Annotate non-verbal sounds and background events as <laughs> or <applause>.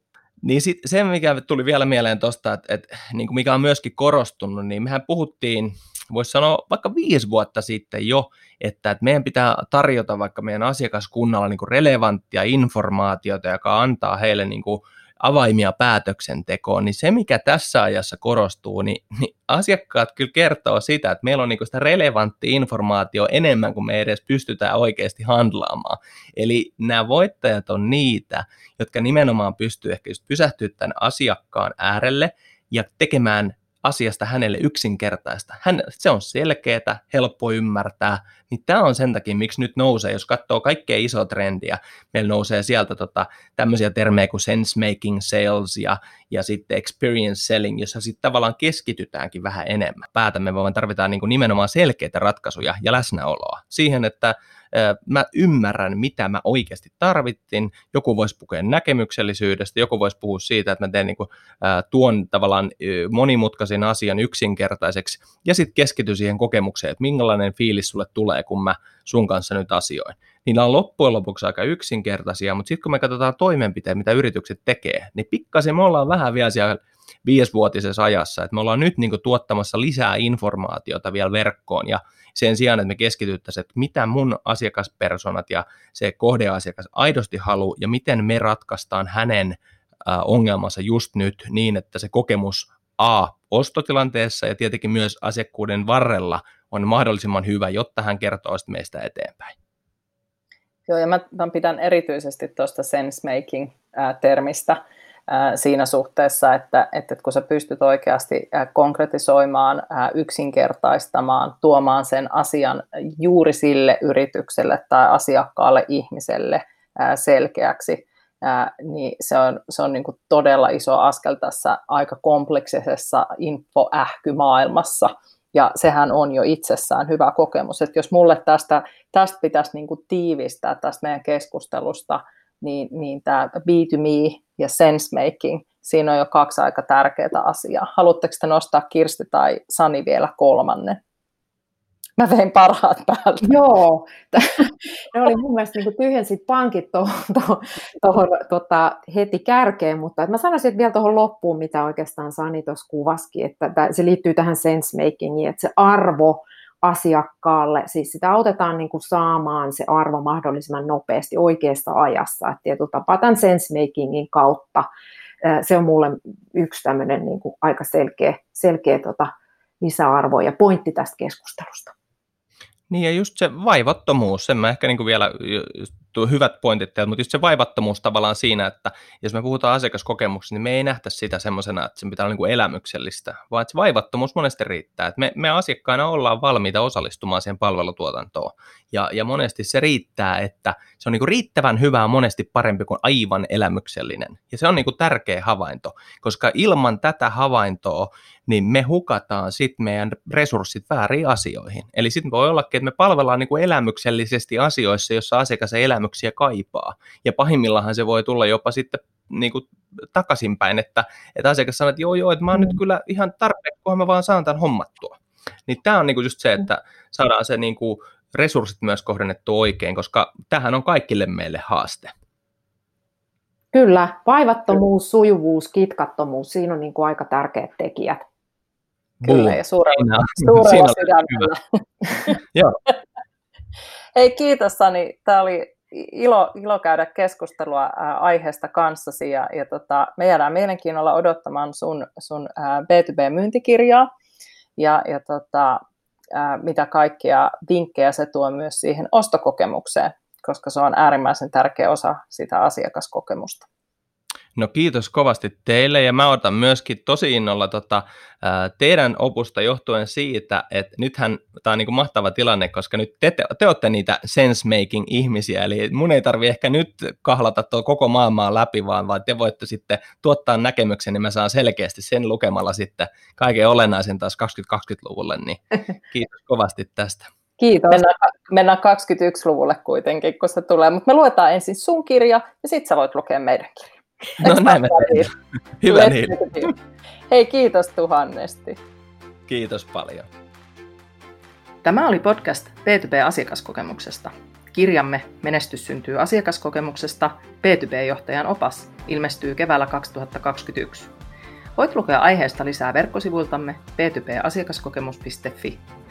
Niin sit se, mikä tuli vielä mieleen tuosta, että, että niin kuin mikä on myöskin korostunut, niin mehän puhuttiin, voisi sanoa vaikka viisi vuotta sitten jo, että, että meidän pitää tarjota vaikka meidän asiakaskunnalla niin kuin relevanttia informaatiota, joka antaa heille niin kuin avaimia päätöksentekoon, niin se mikä tässä ajassa korostuu, niin, niin asiakkaat kyllä kertoo sitä, että meillä on niin sitä relevanttia informaatio enemmän kuin me edes pystytään oikeasti handlaamaan. Eli nämä voittajat on niitä, jotka nimenomaan pystyy ehkä just pysähtyä tämän asiakkaan äärelle ja tekemään asiasta hänelle yksinkertaista. Hän, se on selkeää, helppo ymmärtää, niin tämä on sen takia, miksi nyt nousee, jos katsoo kaikkea isoa trendiä, meillä nousee sieltä tota, tämmöisiä termejä kuin sense making sales ja, ja sitten experience selling, jossa sitten tavallaan keskitytäänkin vähän enemmän. Päätämme, vaan tarvitaan niin kuin nimenomaan selkeitä ratkaisuja ja läsnäoloa siihen, että mä ymmärrän, mitä mä oikeasti tarvittin. Joku voisi puhua näkemyksellisyydestä, joku voisi puhua siitä, että mä teen niin kuin, tuon tavallaan monimutkaisen asian yksinkertaiseksi, ja sitten keskity siihen kokemukseen, että minkälainen fiilis sulle tulee, kun mä sun kanssa nyt asioin. Niillä on loppujen lopuksi aika yksinkertaisia, mutta sitten kun me katsotaan toimenpiteitä, mitä yritykset tekee, niin pikkasen me ollaan vähän vielä siellä viisivuotisessa ajassa, että me ollaan nyt niin kuin, tuottamassa lisää informaatiota vielä verkkoon, ja sen sijaan, että me keskityttäisiin, että mitä mun asiakaspersonat ja se kohdeasiakas aidosti haluaa ja miten me ratkaistaan hänen ongelmansa just nyt niin, että se kokemus A ostotilanteessa ja tietenkin myös asiakkuuden varrella on mahdollisimman hyvä, jotta hän kertoo sitten meistä eteenpäin. Joo, ja mä, mä pidän erityisesti tuosta sense-making-termistä, siinä suhteessa, että, että kun sä pystyt oikeasti konkretisoimaan, yksinkertaistamaan, tuomaan sen asian juuri sille yritykselle tai asiakkaalle ihmiselle selkeäksi, niin se on, se on niin kuin todella iso askel tässä aika kompleksisessa infoähkymaailmassa. Ja sehän on jo itsessään hyvä kokemus, että jos mulle tästä, tästä pitäisi niin kuin tiivistää tästä meidän keskustelusta, niin, niin tämä B2Me ja sense making, siinä on jo kaksi aika tärkeää asiaa. Haluatteko te nostaa Kirsti tai Sani vielä kolmannen? Mä vein parhaat päältä. Joo, <laughs> ne oli mun mielestä niin tyhjensit pankit tuohon to, to, tota, heti kärkeen, mutta mä sanoisin että vielä tuohon loppuun, mitä oikeastaan Sani tuossa kuvaskin, että se liittyy tähän sense makingiin, että se arvo, asiakkaalle, siis sitä autetaan niin kuin saamaan se arvo mahdollisimman nopeasti oikeassa ajassa, että tietyllä tapaa tämän sense-makingin kautta se on mulle yksi tämmöinen niin kuin aika selkeä, selkeä tota, lisäarvo ja pointti tästä keskustelusta. Niin ja just se vaivattomuus, sen mä ehkä niin kuin vielä hyvät pointit mutta just se vaivattomuus tavallaan siinä, että jos me puhutaan asiakaskokemuksesta, niin me ei nähtä sitä semmoisena, että sen pitää olla niin kuin elämyksellistä, vaan että se vaivattomuus monesti riittää. Että me, me asiakkaina ollaan valmiita osallistumaan siihen palvelutuotantoon. Ja, ja monesti se riittää, että se on niin kuin riittävän hyvää monesti parempi kuin aivan elämyksellinen. Ja se on niin kuin tärkeä havainto, koska ilman tätä havaintoa niin me hukataan sitten meidän resurssit väärin asioihin. Eli sitten voi ollakin, että me palvellaan niin kuin elämyksellisesti asioissa, jossa asiakas ei elämyksiä kaipaa. Ja pahimmillaan se voi tulla jopa sitten niin kuin takaisinpäin, että, että asiakas sanoo, että joo joo, että mä oon mm. nyt kyllä ihan tarpeeksi, kunhan mä vaan saan tämän hommattua. Niin tämä on niinku just se, että saadaan se niinku resurssit myös kohdennettu oikein, koska tähän on kaikille meille haaste. Kyllä, vaivattomuus, sujuvuus, kitkattomuus, siinä on niin kuin aika tärkeät tekijät. Kyllä, ja suurella, suurella sydämellä. Joo. <laughs> Hei, kiitos Sani. Tämä oli ilo, ilo käydä keskustelua aiheesta kanssasi ja, ja tota, me jäädään mielenkiinnolla odottamaan sun, sun ää, B2B-myyntikirjaa ja, ja tota, mitä kaikkia vinkkejä se tuo myös siihen ostokokemukseen, koska se on äärimmäisen tärkeä osa sitä asiakaskokemusta. No kiitos kovasti teille ja mä otan myöskin tosi innolla tota, teidän opusta johtuen siitä, että nythän tämä on niin kuin mahtava tilanne, koska nyt te, te, te olette niitä sense-making ihmisiä, eli mun ei tarvi ehkä nyt kahlata tuo koko maailmaa läpi, vaan, vaan te voitte sitten tuottaa näkemyksen, niin mä saan selkeästi sen lukemalla sitten kaiken olennaisen taas 2020-luvulle, niin <laughs> kiitos kovasti tästä. Kiitos. Mennään, mennään 21-luvulle kuitenkin, kun se tulee, mutta me luetaan ensin sun kirja ja sitten sä voit lukea meidän kirja. No näin me niin. Hyvä niin. Hei, kiitos tuhannesti. Kiitos paljon. Tämä oli podcast B2B-asiakaskokemuksesta. Kirjamme Menestys syntyy asiakaskokemuksesta, B2B-johtajan opas, ilmestyy keväällä 2021. Voit lukea aiheesta lisää verkkosivuiltamme b2b-asiakaskokemus.fi.